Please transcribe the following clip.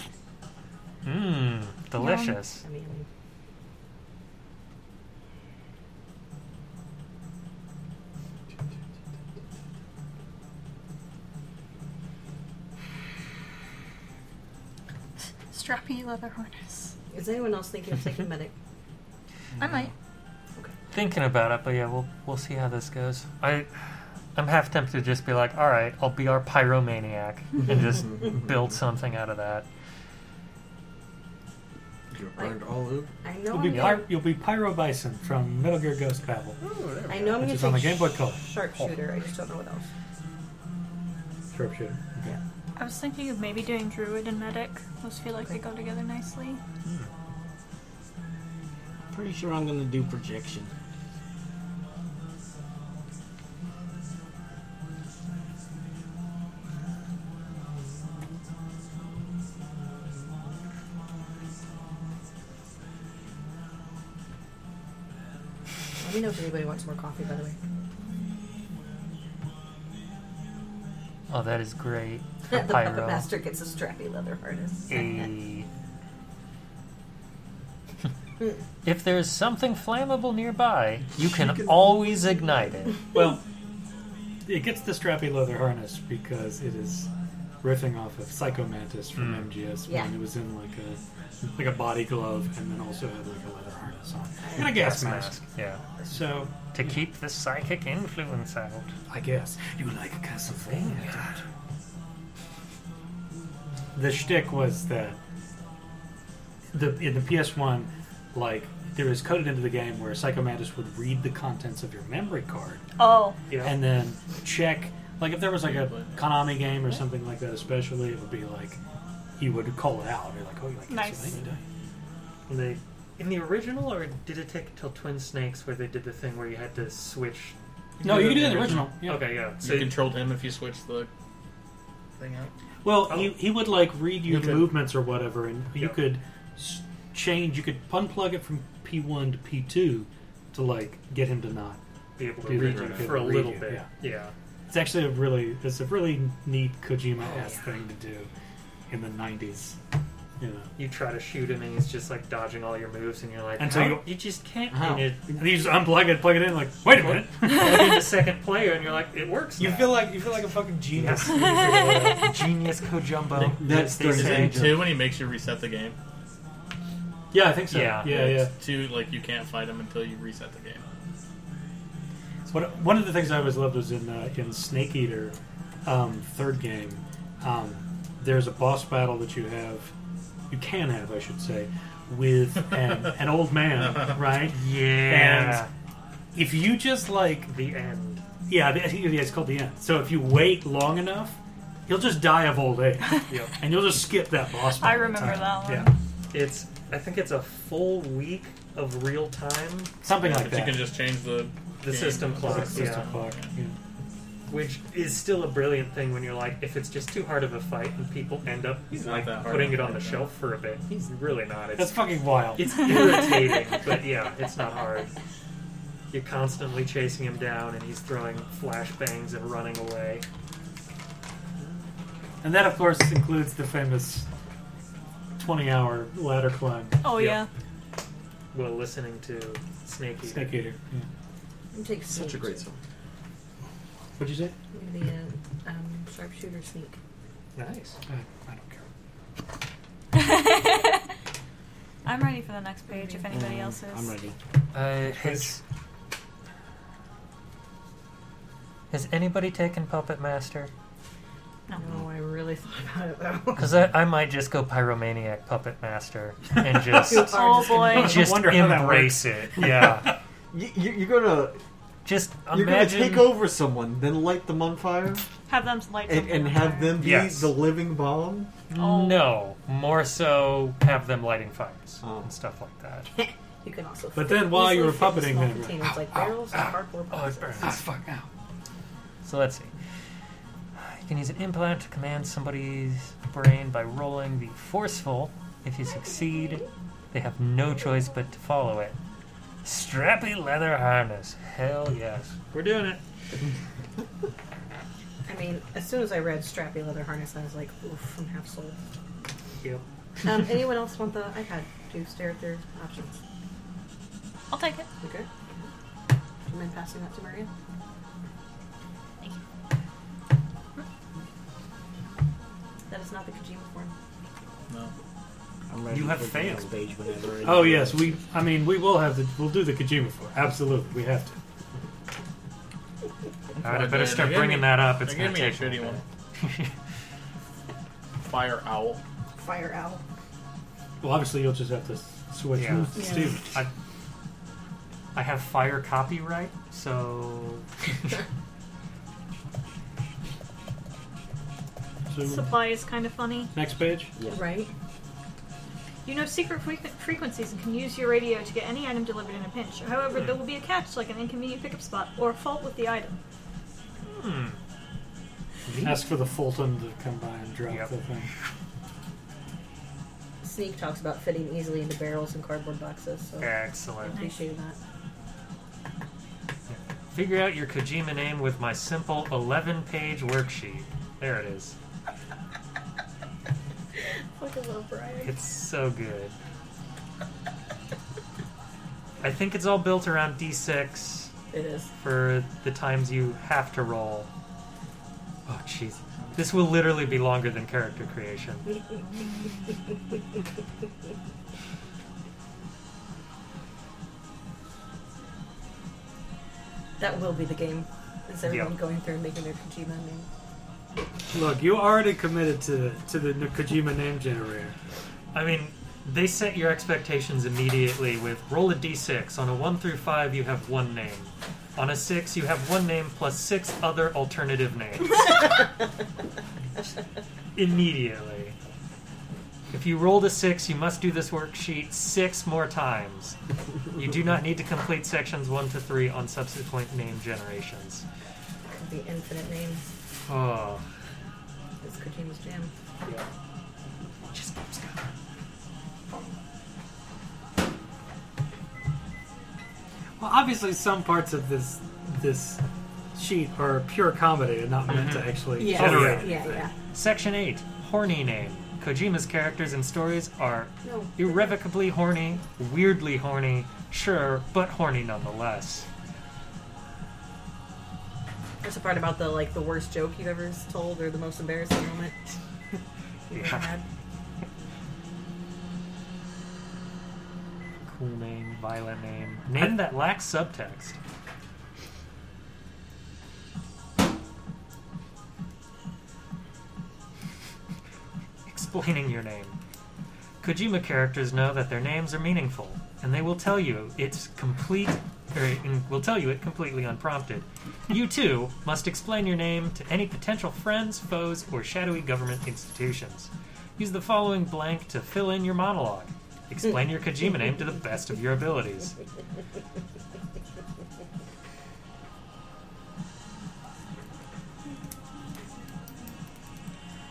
Mmm, delicious. I mean, Strappy leather harness. is anyone else thinking of taking medic? I might. Thinking about it, but yeah, we'll we'll see how this goes. I I'm half tempted to just be like, all right, I'll be our pyromaniac and just build something out of that. You're burned all over. I know. Oh. You'll I'm be, gonna- Pyro you'll be Pyro Bison from Metal Gear Ghost Babel. I know I'm going Which is to on the Game Boy Color. sharpshooter. I just don't know what else. Sharpshooter. I was thinking of maybe doing druid and medic. Those feel like they go together nicely. Pretty sure I'm gonna do projection. Let me know if anybody wants more coffee, by the way. Oh, that is great. the For puppet pyro. master gets a strappy leather harness. A... Hmm. if there's something flammable nearby, you can, always ignite it. Well, it gets the strappy leather harness because it is riffing off of Psycho Mantis from Mm. MGS Yeah. when it was in like a like a body glove and then also had like a leather harness on and a gas mask. Yeah. So To keep the psychic influence out. I guess you like Castlevania. don't you? The shtick was that the in the PS1, like there is coded into the game where Psycho Mantis would read the contents of your memory card Oh. and then check. Like if there was like a Konami game or something like that, especially, it would be like he would call it out. You're like, oh, you like Nice. Castlevania? don't you?" They, in the original, or did it take until Twin Snakes where they did the thing where you had to switch? No, you can do that in the original. Yeah. Okay, yeah. So So you controlled him if you switched the thing out. Well, he, he would like read your Oh. You could- movements or whatever, and Yeah. you could s- change. You could unplug it from P one to P two to like get him to not. be able to Be read able you to for a read little you, bit. yeah. Yeah. It's actually a really it's a really neat Kojima esque Oh, thing to do in the nineties. You know, You try to shoot him and he's just like dodging all your moves, and you're like, And so "How- you- just can't. How? And it, and you just unplug it, plug it in. Like, wait a minute. I did the second player, and you're like, it works. You now." feel like you feel like a fucking genius. Yes. Yeah. genius Kojumbo. That's they the Is say. it two when he makes you reset the game? yeah, I think so. Yeah. yeah, yeah. It's two, like you can't fight him until you reset the game. One, one of the things I always loved was in uh, in Snake Eater, um, third game. Um, there's a boss battle that you have, you can have, I should say, with an, an old man, right? Yeah. If you just like, the end. yeah, the, yeah, it's called the end. So if you wait long enough, he'll just die of old age, Yep. and you'll just skip that boss. I battle remember entirely. that one. Yeah, It's. I think it's a full week of real time. something like but that. you can just change the The game. system clock. It's just a yeah. clock, yeah. which is still a brilliant thing when you're like, if it's just too hard of a fight and people end up He's not like that hard putting of it a on the fight, though. shelf for a bit. He's really not. That's It's fucking wild. it's irritating, but yeah, it's not hard. You're constantly chasing him down, and he's throwing flashbangs and running away. And that, of course, includes the famous 20 hour ladder climb. Oh yeah. While listening to Snake Eater. Snake Eater. Yeah. I'm taking Such a sneak. great song. What'd you say? I'm gonna be a um, sharpshooter sneak. Nice. I, I don't care. I'm ready for the next page if anybody else is. I'm ready. Uh, has, has anybody taken Puppet Master? No, I really thought about it though. Because I, I might just go Pyromaniac Puppet Master and just, You are Oh just gonna- boy. just wonder how that embrace it. Yeah. You, you, you're gonna just you're gonna take imagine. over someone, then light them on fire, Have them light and, something and on have fire. them be Yes. the living bomb. No, more so have them lighting fires Oh. and stuff like that. You can also. But then while you were puppeting them- them, like barrels "Ah, and cardboard Oh, it boxes. burns. fuck now. So let's see. You can use an implant to command somebody's brain by rolling the forceful. If you succeed, they have no choice but to follow it. Strappy leather harness. Hell yes. We're doing it. ah. I mean, as soon as I read strappy leather harness, I was like, oof, I'm half sold. Yep. Um, anyone else want the iPad to stare at their options? I'll take it. Okay. And then passing that to Maria. Thank you. That is not the Kojima form. No. I'm ready You have for the next failed. Page whenever it- Oh, yes. We, I mean, we will have the, we'll do the Kojima for it. Absolutely. We have to. All right, I But better they- start they gave bringing me- that up. It's they gonna gave me a take shitty minute. Fire owl. Fire owl. Well, obviously, you'll just have to switch Yeah. moves to Yeah. Steve. I, I have fire copyright, so So, Supply is kind of funny. next page. Yeah. Right? You know, secret frequ- frequencies and can use your radio to get any item delivered in a pinch. However, there will be a catch, like an inconvenient pickup spot or a fault with the item. hmm. Ask for the Fulton to come by and drop Mm-hmm. Yep. the thing. Sneak talks about fitting easily into barrels and cardboard boxes, so I excellent. appreciate that. Figure out your Kojima name with my simple 11 page worksheet. There it is. Fucking love Brian. It's so good. I think it's all built around d6 It is. for the times you have to roll. Oh, jeez. This will literally be longer than character creation. That will be the game. Is everyone Yep. going through and making their Kojima name? Look, you already committed to to the Kojima name generator. I mean, they set your expectations immediately with roll a d6. On a 1 through 5, you have one name. On a 6, you have one name plus six other alternative names. immediately. If you rolled a 6, you must do this worksheet six more times. You do not need to complete sections 1 to 3 on subsequent name generations. The infinite names. Oh. It's Kojima's jam. Yeah. Just keeps going. Well, obviously, some parts of this this sheet are pure comedy and not meant to actually Oh, Yeah. generate. Yeah, yeah. Section 8 Horny Name. Kojima's characters and stories are No. irrevocably horny, weirdly horny, sure, but horny nonetheless. There's a part about the like the worst joke you've ever told or the most embarrassing moment. you've ever Yeah. had. Cool name, violent name. Name that lacks subtext. Explaining your name. Kojima characters know that their names are meaningful, and they will tell you it's complete, or and will tell you it completely unprompted. You too must explain your name to any potential friends, foes, or shadowy government institutions. Use the following blank to fill in your monologue. Explain your Kojima name to the best of your abilities.